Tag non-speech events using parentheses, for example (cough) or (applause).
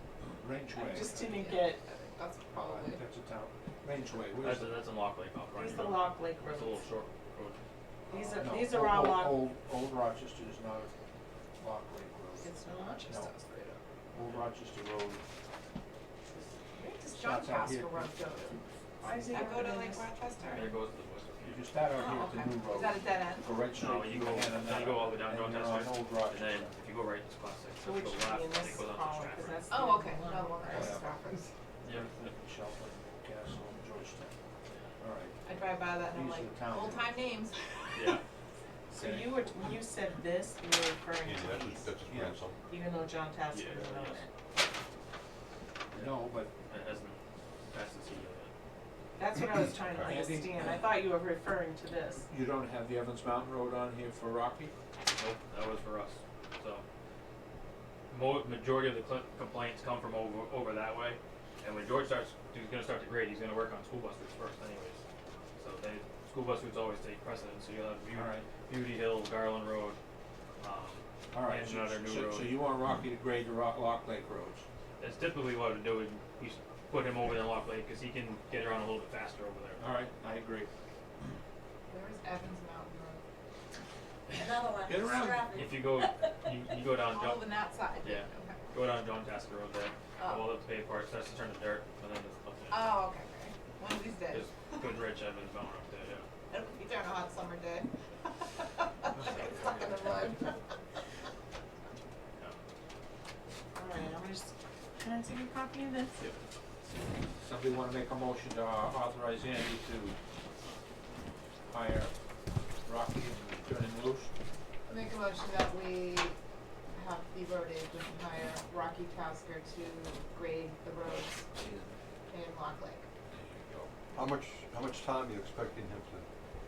Rangeway. I just didn't get, that's Uh, probably. That's a town, Rangeway, where's that's, the? that's in Lock Lake off, right? these are Lock Lake roads. It's a little short road. These are, no, these are all old- lock, Old, old Rochester is not a Lock Lake Road. It's not just No. us right up. Old Rochester Road, Where does John Starts out here. Tasker Road go to? why is it? I go to everything like is- There Rochester. goes the western if you Peak. start out here Oh, at okay. the new road. Is that a dead end? Go right straight. No, you go, then you go all the way down and you're on Dorchester, Old and then Rochester. if you go right, it's class six, So if which you go should left, be in and it this goes column, on to because Stratford. that's. Oh, the okay, one. no, well, that's Stratford's. Yeah, (laughs) (laughs) Shelton, Castle, and Georgetown. All right, I drive by that and I'm These are like, the towns. old time names. yeah, So Okay. you were, when you said this, you were referring Yeah, to that's just, these, Yeah. that's just ransom. even though John Tasker Yeah, was on yes. it. no, but that hasn't, that's the CEO yet. That's what I was trying to Andy? understand, I thought you were referring to this. you don't have the Evans Mountain Road on here for Rocky? Nope, that was for us, so. Mo- majority of the cl- complaints come from over, over that way, and when George starts, he's gonna start to grade, he's gonna work on school bus routes first anyways. So they, school bus routes always take precedence, so you'll have All right, Beauty, Beauty Hill, Garland Road, um, all right. And so- another new so- So road. you want Rocky to grade the Rock, Lock Lake roads? That's typically what I would do. Is we s- put him over there lock lane because he can get around a little bit faster over there. All right, I agree. Where is Evans Mountain Road? Another one. Get around. Stratford. If you go, you, you go down All John, over that side. Yeah. Okay. go down John Tasker Road there. Oh, All up the paved parts starts to turn to dirt, and then it's up there. oh, okay, Oh, okay. One of these days. There's good rich Evans Mountain up there. Yeah. It'll be during a hot summer day. (laughs) (laughs) Stuck in the mud. Alright, I'm gonna just, can I take a copy of this? Somebody want to make a motion to uh, authorize Andy to hire Rocky and turn him loose? Make a motion that we have the road agent hire Rocky Tasker to grade the roads There you in Lock Lake. go. How much, how much time are you expecting him to